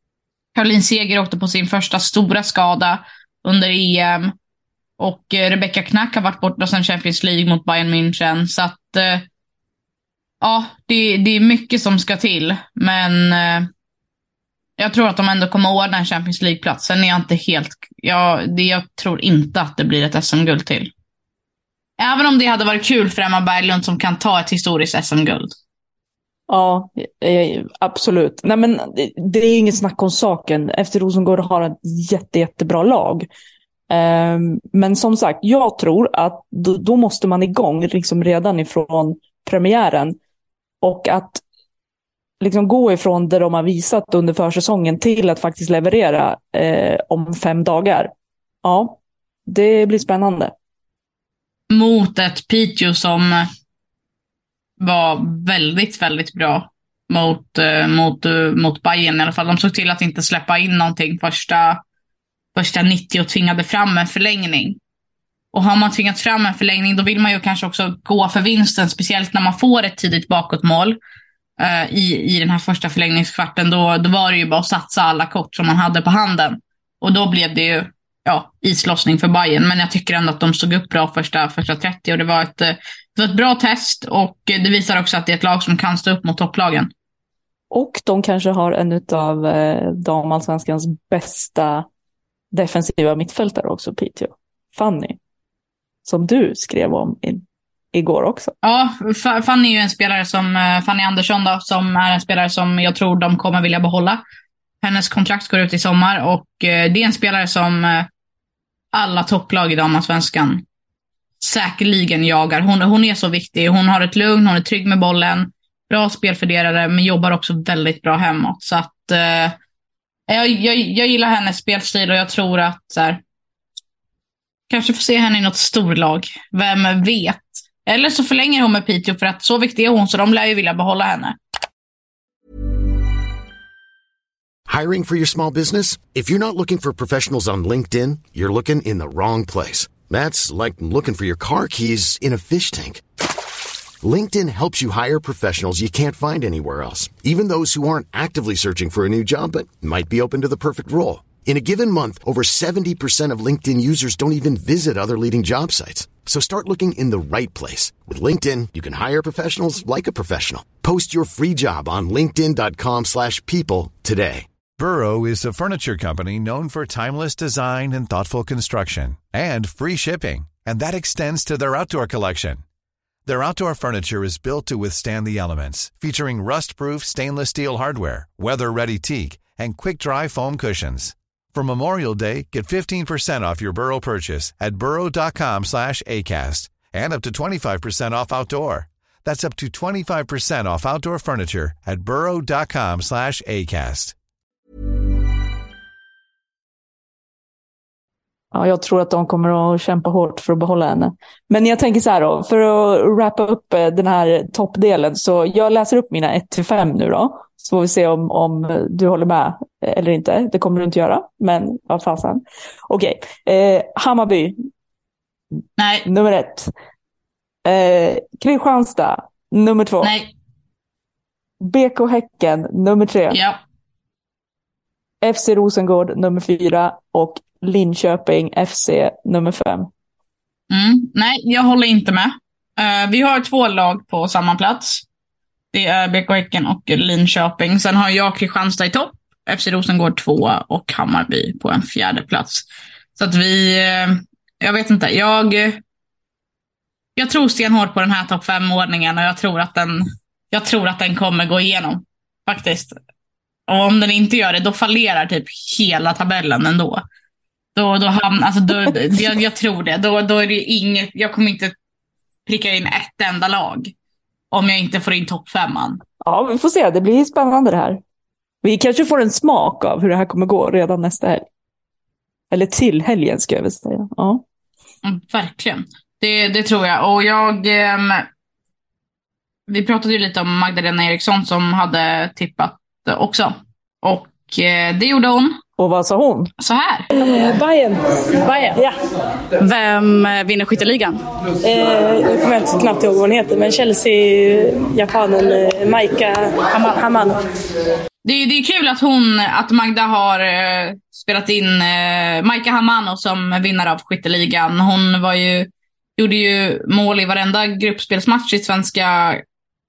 Caroline Seger åkte på sin första stora skada under EM. Och eh, Rebecca Knack har varit borta sedan Champions League mot Bayern München. Så att, eh, ja, det, det är mycket som ska till. Men eh, jag tror att de ändå kommer ordna en Champions League-plats. Sen är jag inte helt... Jag, det, jag tror inte att det blir ett SM-guld till. Även om det hade varit kul för Emma Berglund som kan ta ett historiskt SM-guld. Ja, eh, absolut. Nej, men det är inget snack om saken. Efter Rosengård har ett jätte, jättebra lag. Ehm, men som sagt, jag tror att då måste man igång liksom redan ifrån premiären. Och att liksom gå ifrån det de har visat under försäsongen till att faktiskt leverera eh, om fem dagar. Ja, det blir spännande. Mot ett Piteå som var väldigt, väldigt bra mot, eh, mot, eh, mot Bayern i alla fall. De såg till att inte släppa in någonting första, första 90 och tvingade fram en förlängning. Och har man tvingat fram en förlängning då vill man ju kanske också gå för vinsten, speciellt när man får ett tidigt bakåtmål eh, i, i den här första förlängningskvarten. Då, då var det ju bara att satsa alla kort som man hade på handen. Och då blev det ju ja, islossning för Bayern. Men jag tycker ändå att de stod upp bra första, första 30 och det var, ett, det var ett bra test och det visar också att det är ett lag som kan stå upp mot topplagen. Och de kanske har en av eh, damallsvenskans bästa defensiva mittfältare också, Piteå. Fanny. Som du skrev om i, igår också. Ja, Fanny är ju en spelare som, eh, Fanny Andersson då, som är en spelare som jag tror de kommer vilja behålla. Hennes kontrakt går ut i sommar och eh, det är en spelare som eh, alla topplag i damallsvenskan säkerligen jagar. Hon, hon är så viktig. Hon har ett lugn, hon är trygg med bollen, bra spelfördelare, men jobbar också väldigt bra hemåt. Så att eh, jag, jag, jag gillar hennes spelstil och jag tror att så här, kanske får se henne i något storlag. Vem vet? Eller så förlänger hon med Piteå för att så viktig är hon så de lär ju vilja behålla henne. Hiring for your small business? If you're not looking for professionals on LinkedIn, you're looking in the wrong place. That's like looking for your car keys in a fish tank. LinkedIn helps you hire professionals you can't find anywhere else, even those who aren't actively searching for a new job but might be open to the perfect role. In a given month, over 70% of LinkedIn users don't even visit other leading job sites. So start looking in the right place. With LinkedIn, you can hire professionals like a professional. Post your free job on linkedin.com slash people today. Burrow is a furniture company known for timeless design and thoughtful construction and free shipping. And that extends to their outdoor collection. Their outdoor furniture is built to withstand the elements, featuring rust-proof stainless steel hardware, weather-ready teak, and quick-dry foam cushions. For Memorial Day, get 15% off your Burrow purchase at burrow.com slash ACAST and up to 25% off outdoor. That's up to 25% off outdoor furniture at burrow.com slash ACAST. Ja, jag tror att de kommer att kämpa hårt för att behålla henne. Men jag tänker så här då, för att wrappa upp eh, den här toppdelen, så jag läser upp mina 1-5 nu då. Så får vi se om, om du håller med eller inte. Det kommer du inte göra, men vad fasen. Okej, eh, Hammarby. Nej. Nummer ett. Eh, Kristianstad, nummer två. Nej. BK Häcken, nummer tre. Ja. FC Rosengård, nummer fyra. Och Linköping FC, nummer fem. Mm. Nej, jag håller inte med. Uh, vi har två lag på samma plats. Det är BK Häcken och Linköping. Sen har jag Kristianstad i topp, FC Rosengård tvåa och Hammarby på en fjärde plats. Så att vi, uh, jag vet inte, jag, jag tror stenhårt på den här topp fem-ordningen och jag tror, att den, jag tror att den kommer gå igenom. Faktiskt. Och om den inte gör det, då fallerar typ hela tabellen ändå. Då, då hamnar, alltså då, jag, jag, tror det. Då, då är det inget, jag kommer inte pricka in ett enda lag. Om jag inte får in toppfemman. Ja, vi får se. Det blir spännande det här. Vi kanske får en smak av hur det här kommer gå redan nästa helg. Eller till helgen ska jag väl säga. Ja. Mm, verkligen. Det, det tror jag. Och jag... Eh, vi pratade ju lite om Magdalena Eriksson som hade tippat också. Och eh, det gjorde hon. Och vad sa hon? Så här. Eh, Bayern. Bayern? Ja. Vem eh, vinner skytteligan? Eh, jag kommer inte knappt ihåg vad hon heter, men Chelsea, japanen eh, Maika Hamano. Det är, det är kul att hon, att Magda har eh, spelat in eh, Maika Hamano som vinnare av skytteligan. Hon var ju, gjorde ju mål i varenda gruppspelsmatch i Svenska